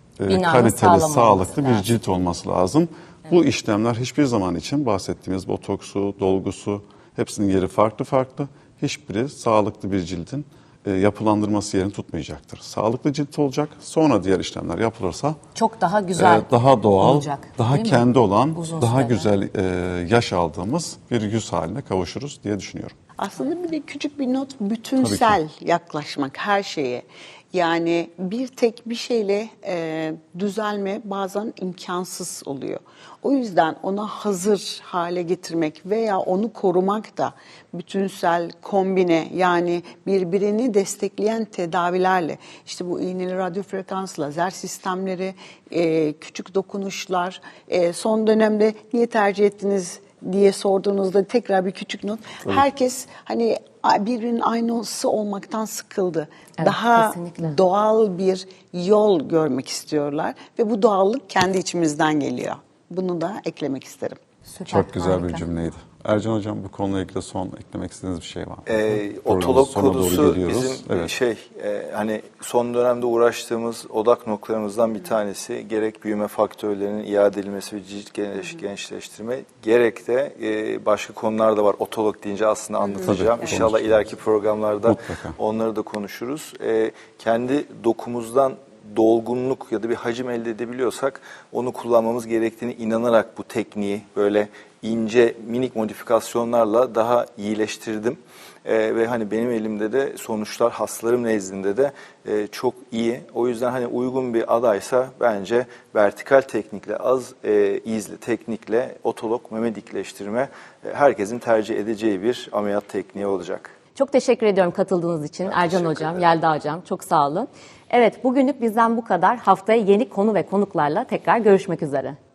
e, Binanın kaliteli, sağlam sağlıklı bir olması cilt olması lazım. Bu işlemler hiçbir zaman için bahsettiğimiz botoksu, dolgusu hepsinin yeri farklı farklı. Hiçbiri sağlıklı bir cildin e, yapılandırması yerini tutmayacaktır. Sağlıklı cilt olacak. Sonra diğer işlemler yapılırsa Çok daha güzel e, daha doğal, olacak, daha değil mi? kendi olan, Uzun daha sürede. güzel e, yaş aldığımız bir yüz haline kavuşuruz diye düşünüyorum. Aslında bir de küçük bir not bütünsel yaklaşmak her şeye. Yani bir tek bir şeyle e, düzelme bazen imkansız oluyor. O yüzden ona hazır hale getirmek veya onu korumak da bütünsel kombine yani birbirini destekleyen tedavilerle işte bu iğneli radyo frekans lazer sistemleri, e, küçük dokunuşlar, e, son dönemde niye tercih ettiniz diye sorduğunuzda tekrar bir küçük not. Herkes hani birbirinin aynısı olmaktan sıkıldı. Evet, Daha kesinlikle. doğal bir yol görmek istiyorlar ve bu doğallık kendi içimizden geliyor. Bunu da eklemek isterim. Süper, Çok güzel bir harika. cümleydi. Ercan hocam bu konuyla ilgili son eklemek istediğiniz bir şey var mı? Ee, Programın otolog konusu bizim Evet. şey e, hani son dönemde uğraştığımız odak noktalarımızdan bir tanesi gerek büyüme faktörlerinin iade edilmesi ve cilt genç, gençleştirme gerek de e, başka konular da var. Otolog deyince aslında anlatacağım. Tabii, İnşallah ileriki programlarda Mutlaka. onları da konuşuruz. E, kendi dokumuzdan dolgunluk ya da bir hacim elde edebiliyorsak onu kullanmamız gerektiğini inanarak bu tekniği böyle ince minik modifikasyonlarla daha iyileştirdim. Ee, ve hani benim elimde de sonuçlar hastalarım nezdinde de e, çok iyi. O yüzden hani uygun bir adaysa bence vertikal teknikle az e, izli teknikle otolog meme dikleştirme e, herkesin tercih edeceği bir ameliyat tekniği olacak. Çok teşekkür ediyorum katıldığınız için Ercan Hocam, Yelda Hocam. Çok sağ olun. Evet bugünlük bizden bu kadar. Haftaya yeni konu ve konuklarla tekrar görüşmek üzere.